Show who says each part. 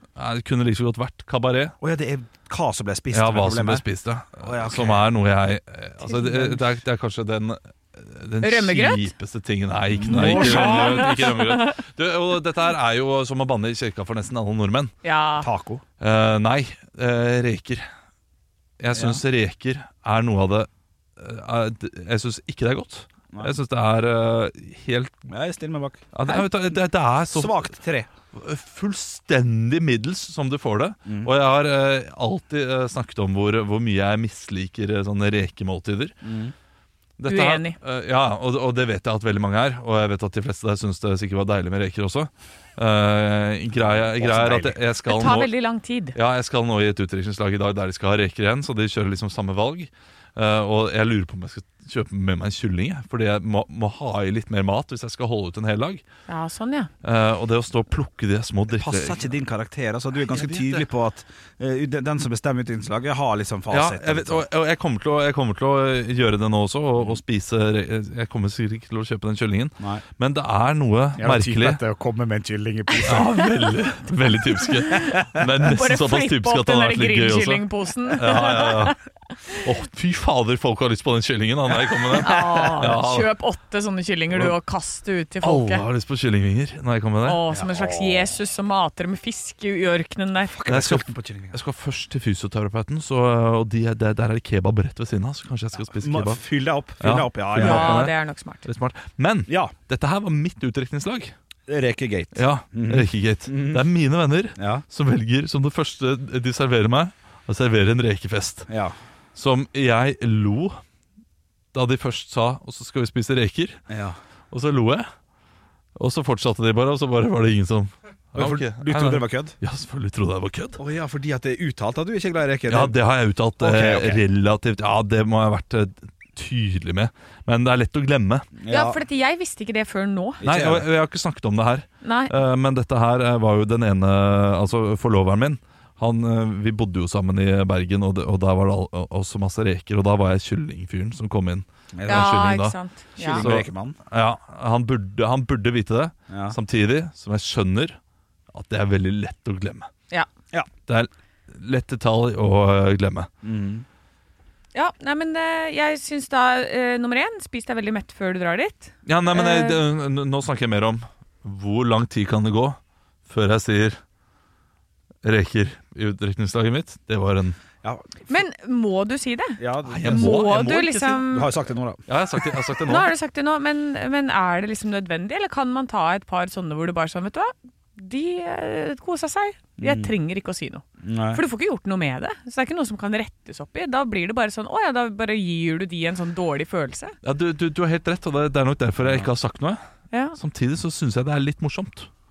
Speaker 1: Nei, Det kunne like så godt vært kabaret.
Speaker 2: Å ja, det er hva som ble spist.
Speaker 1: Ja,
Speaker 2: som er
Speaker 1: hva som ble
Speaker 2: problemet.
Speaker 1: spist, ja.
Speaker 2: Å, ja, ok.
Speaker 1: Som er noe jeg eh, altså, det, det, er, det er kanskje den eh, den
Speaker 3: Rømmegrøt?
Speaker 1: kjipeste tingen Nei, ikke, nei, ikke
Speaker 2: Morsan!
Speaker 1: rømmegrøt. Ikke rømmegrøt. Du, og dette her er jo som å banne i kirka for nesten alle nordmenn.
Speaker 3: Ja.
Speaker 2: Taco.
Speaker 1: Eh, nei, eh, reker. Jeg syns reker er noe av det eh, er, Jeg syns ikke det er godt.
Speaker 2: Nei.
Speaker 1: Jeg syns det er eh, helt
Speaker 2: Ja, jeg stiller meg bak.
Speaker 1: ja, det, vet du, det, det er så
Speaker 2: Svakt tre.
Speaker 1: fullstendig middels som du får det.
Speaker 2: Mm.
Speaker 1: Og jeg har eh, alltid eh, snakket om hvor, hvor mye jeg misliker eh, sånne rekemåltider.
Speaker 2: Mm.
Speaker 1: Dette her-
Speaker 3: Uenig.
Speaker 1: eh, ja, og, og det vet jeg at veldig mange er. Og jeg vet at de fleste der syns det sikkert var deilig med reker også. Eh, greia,
Speaker 2: Å, så
Speaker 1: greia
Speaker 2: deilig.
Speaker 1: er at jeg- jeg
Speaker 3: Det
Speaker 1: skal
Speaker 3: tar
Speaker 1: nå
Speaker 3: veldig lang tid.
Speaker 1: ja, jeg skal nå i et utdrikningslag i dag der de skal ha reker igjen, så de kjører liksom samme valg. Eh, og jeg lurer på om jeg skal kjøpe med meg en kylling, jeg, fordi jeg må, må ha i litt mer mat hvis jeg skal holde ut en hel dag.
Speaker 3: Ja, sånn, ja.
Speaker 1: Eh, og det å stå og plukke de små dritte...
Speaker 2: Passer ikke din karakter. Altså, du er ganske
Speaker 1: Jeg vet
Speaker 2: tydelig
Speaker 1: det.
Speaker 2: på at eh, den den som bestemmer utdrikningslaget, har liksom
Speaker 1: Ja,
Speaker 2: fasit.
Speaker 1: jeg vet, og, og jeg, kommer til å, jeg kommer til å gjøre det nå også, og, og spise re- eh, Jeg kommer sikkert ikke til å kjøpe den kyllingen,
Speaker 2: Nei.
Speaker 1: men det er noe merkelig.
Speaker 2: å komme med en kylling i pose.
Speaker 1: Ja, veldig, veldig typisk. Det er
Speaker 3: Bare
Speaker 1: nesten såpass
Speaker 3: flippe
Speaker 1: typisk
Speaker 3: opp
Speaker 1: at det
Speaker 3: den
Speaker 1: har
Speaker 3: der
Speaker 1: vært litt gøy også.
Speaker 3: grillkyllingposen.
Speaker 1: Ja, ja, ja. Å, fy fader, folk har lyst på den kyllingen! Han der kom med den.
Speaker 3: Ah,
Speaker 1: Ja.
Speaker 3: kjøp åtte sånne kyllinger du, og kast det ut til
Speaker 1: Alle
Speaker 3: folket.
Speaker 1: har lyst på kyllingvinger. Når jeg kom med det.
Speaker 3: Å, som en slags Jesus som mater med fisk i ørkenen der.
Speaker 1: Jeg skal,
Speaker 2: Sulten på kyllingen.
Speaker 1: jeg skal først til fysioterapeuten, så, og de, der, der er det kebab rett ved siden av. Så kanskje jeg skal spise
Speaker 2: Ma-
Speaker 1: kebab.
Speaker 2: Fyll deg opp. Fyll
Speaker 1: Ja.
Speaker 2: deg opp, ja,
Speaker 1: Fyll
Speaker 2: ja.
Speaker 1: deg
Speaker 3: Ja, det er nok smart.
Speaker 1: Det er smart. Men
Speaker 2: ja.
Speaker 1: dette her var mitt utdrikningslag.
Speaker 2: Rekegate.
Speaker 1: Ja,
Speaker 2: Mhm.
Speaker 1: rekegate. Det er mine venner
Speaker 2: Ja.
Speaker 1: som velger, som det første de serverer meg, å servere en rekefest.
Speaker 2: Ja.
Speaker 1: Som jeg lo da de først sa Og så skal vi spise reker.
Speaker 2: ja.
Speaker 1: Og så lo jeg. Og så fortsatte de bare, og så bare var det ingen som Ja,
Speaker 2: For,
Speaker 1: ok.
Speaker 2: Du
Speaker 1: Nei,
Speaker 2: trodde
Speaker 1: nei.
Speaker 2: det var kødd?
Speaker 1: Ja, selvfølgelig trodde jeg det var kødd.
Speaker 2: Å ja, fordi at det er uttalt at du ikke er glad i reker?
Speaker 1: Ja, det har jeg uttalt eh,
Speaker 2: Ok, ok.
Speaker 1: relativt Ja, det må jeg ha vært eh, tydelig med. Men det er lett å glemme.
Speaker 3: Ja, for dette, jeg visste ikke det før nå.
Speaker 2: Ikke
Speaker 1: Nei,
Speaker 2: jeg.
Speaker 1: og jeg, jeg har ikke snakket om det her.
Speaker 3: Nei.
Speaker 1: Eh, Men dette her eh, var jo den ene Altså forloveren min han, eh, Vi bodde jo sammen i Bergen Og, det, og der var det al- også masse reker Og da var jeg kyllingfyren som kom inn
Speaker 2: Ja,
Speaker 3: Ja,
Speaker 1: kylling, da.
Speaker 3: ikke sant. Ja.
Speaker 2: Kylling og rekemann.
Speaker 1: ja, han, burde, han burde vite det
Speaker 2: Ja.
Speaker 1: Samtidig som jeg skjønner At det er veldig lett å glemme
Speaker 3: Ja.
Speaker 2: Ja.
Speaker 1: Det er lett detalj å eh, glemme
Speaker 2: Mm.
Speaker 3: Ja, nei, men eh, jeg syns da eh, nummer én spis deg veldig mett før du drar dit.
Speaker 1: Ja, nei, men jeg,
Speaker 3: Eh.
Speaker 1: det, n- nå snakker jeg mer om Hvor lang tid kan det gå Før jeg sier Reker i utdrikningslaget mitt Det var en
Speaker 2: Ja.
Speaker 3: Men må du si det?
Speaker 2: Ja, du,
Speaker 1: Nei,
Speaker 2: du
Speaker 1: jeg må-
Speaker 3: du
Speaker 1: jeg må ikke si det.
Speaker 3: liksom
Speaker 2: har jo sagt det nå, da.
Speaker 1: Ja, jeg har sagt det, jeg har sagt det
Speaker 3: Nå har du sagt det nå, men, men er det liksom nødvendig? Eller kan man ta et par sånne hvor du bare sånn, vet du hva? De eh, kosa seg. Jeg
Speaker 1: Mm.
Speaker 3: trenger ikke å si noe.
Speaker 2: Mm. Nei.
Speaker 3: For du får ikke gjort noe med det. Så det er ikke noe som kan rettes opp i. Da blir det bare sånn Å ja, da bare gir du de en sånn dårlig følelse.
Speaker 1: Ja, du, du, du har helt rett, og det, det er nok derfor jeg ikke har sagt noe.
Speaker 3: Ja.
Speaker 1: Samtidig så syns jeg det er litt morsomt.